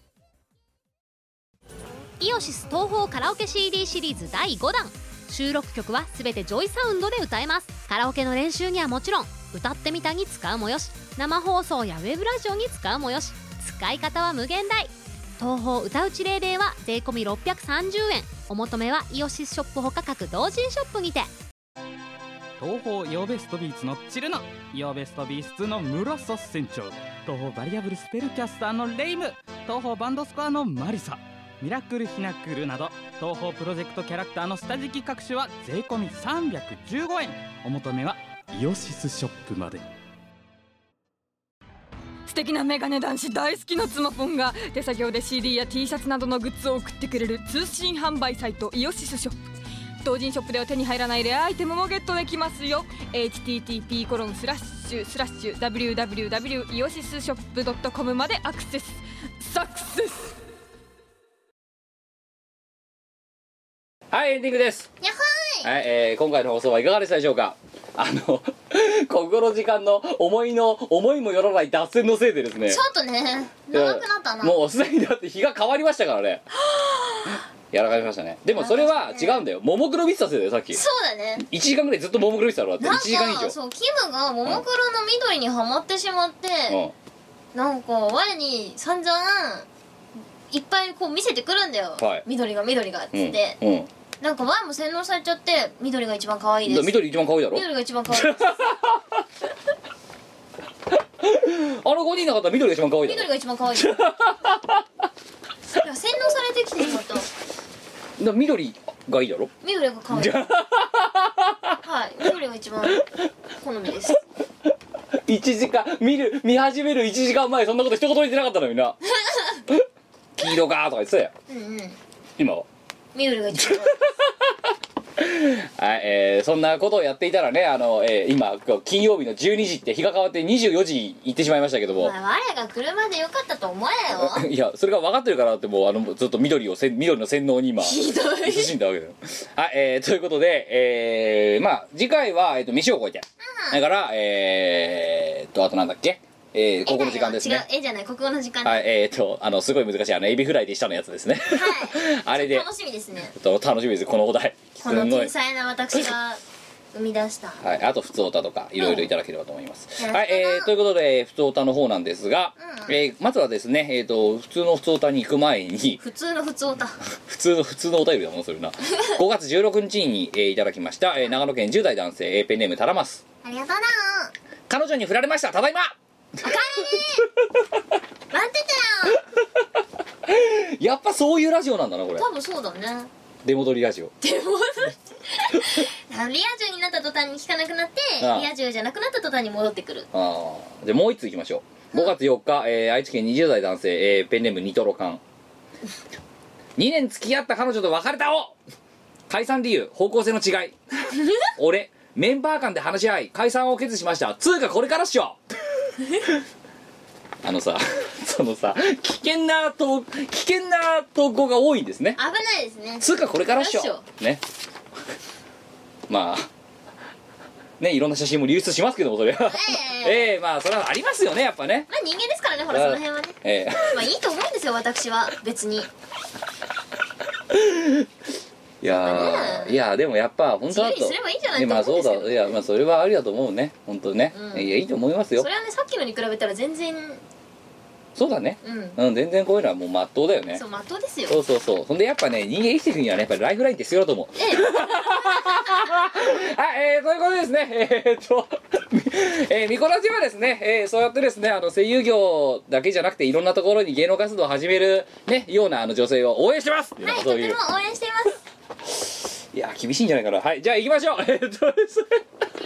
イオシス東宝カラオケ CD シリーズ第5弾収録曲は全てジョイサウンドで歌えますカラオケの練習にはもちろん歌ってみたに使うもよし生放送やウェブラジオに使うもよし使い方は無限大東宝歌うちレーデーは税込み630円お求めはイオシスショップほか各同人ショップにて東方ヨーベストビーツのチルノヨーベストビーツのムロソ船長東方バリアブルスペルキャスターのレイム東方バンドスコアのマリサミラクルひなくるなど東方プロジェクトキャラクターの下敷き各種は税込み315円お求めはイオシスショップまで素敵なメガネ男子大好きな妻ポンが手作業で CD や T シャツなどのグッズを送ってくれる通信販売サイトイオシスショップ同人ショップでは手に入らないレアアイテムもゲットできますよ http コロンスラッシュスラッシュ www イオシスショップ .com までアクセスサクセスはいエンディングですやっはい、えー今回の放送はいかがでしたでしょうかあの ここの時間の思いの思いもよらない脱線のせいでですねちょっとね長くなったなもうすでにだって日が変わりましたから ねやらかしましたねでもそれは違うんだよももクロ見てたせいだよさっき1そうだね時間ぐらいずっとももクロ見てたろだってな1ん時間以上かそうキムがももクロの緑にはまってしまって、うんなんか我に散々いっぱいこう見せてくるんだよ、はい緑が緑がっつっうんて、うんなんか我も洗脳されちゃって緑が一番可愛いでだす緑一番可愛いだろ緑が一番 可愛いですあの5人の方は緑が一番可愛いだろ緑が一番可愛いですいや洗脳されてきてしまっただから緑がいいだろ緑が 可愛いはい緑が一番好みです1時間見る見始める1時間前そんなこと一言も言ってなかったのに な黄色かーとか言ってたようんうん今は緑 が一番はい、えーそんなことをやっていたらねあの、えー今こう金曜日の12時って日が変わって24時行ってしまいましたけど可も愛い、まあ、我が車でよかったと思えよいやそれが分かってるからだってもうあのずっと緑をせん緑の洗脳に今ひどい慎んだわけだよはい、えーということでえーまあ次回は、えー、と飯を超えて、だからえーっとあとなんだっけえ ー、ここの時間ですね絵だよ違う絵じゃない国語の時間、はい、えー、と、あの、すごい難しい、あの、エビフライでしたのやつですね。 あれで、楽しみですねと楽しみです、このお題。すこごのい天。才な私が生み出したはい、あと、普通歌とか、いろいろいただければと思います。うんはい、えー、ということで、えー普通歌の方なんですが、うんえーまずはですね、えー、と、普通の普通歌に行く前に、普通の普通 歌普通の普通のお便りだもん、それな。5月16日に、えーいただきました、えー長野県10代男性、えーペンネームタラマス。ありがとうな彼女に振られました、ただいま待ってたよやっぱそういうラジオなんだな、これ。多分そうだね出戻りラジオ。あのリア充になった途端に聞かなくなってああリア充じゃなくなった途端に戻ってくるああじゃあもう一ついきましょう5月4日、えー愛知県20代男性、えーペンネームニトロカン2年付き合った彼女と別れたを解散理由方向性の違い俺メンバー間で話し合い解散を決意しましたつうかこれからっしょあのさそのさ危険なと危険な投稿が多いんですね危ないですねつうかこれからっしょこれからっねまあねいろんな写真も流出しますけどもそれはええええまあそれはありますよねやっぱねまあ人間ですからねほらその辺はねえまあいいと思うんですよ私は別にえいやーいやでもやっぱ本当だと自由にすればいいんじゃないやまあとそう思うんでだすけどいやまあそれはありだと思うね本当ね、うんいやいいと思いますよそれはねさっきのに比べたら全然そうだねうんうん全然こういうのはもうまっとうだよねそうまっとうですよそうそうそうそんでやっぱね人間生きていくにはねやっぱりライフラインって必要だと思うええ はい、えー、ということでですね、 えー、っと、えー、ミコラジはですね、えー、そうやってですね、あの、声優業だけじゃなくて、いろんなところに芸能活動を始める、ね、ような、あの、女性を応援してますっていうのがはいとそうていうも。応援していますいや、厳しいんじゃないかな。はい、じゃあ行きましょう。 えー、っとですね、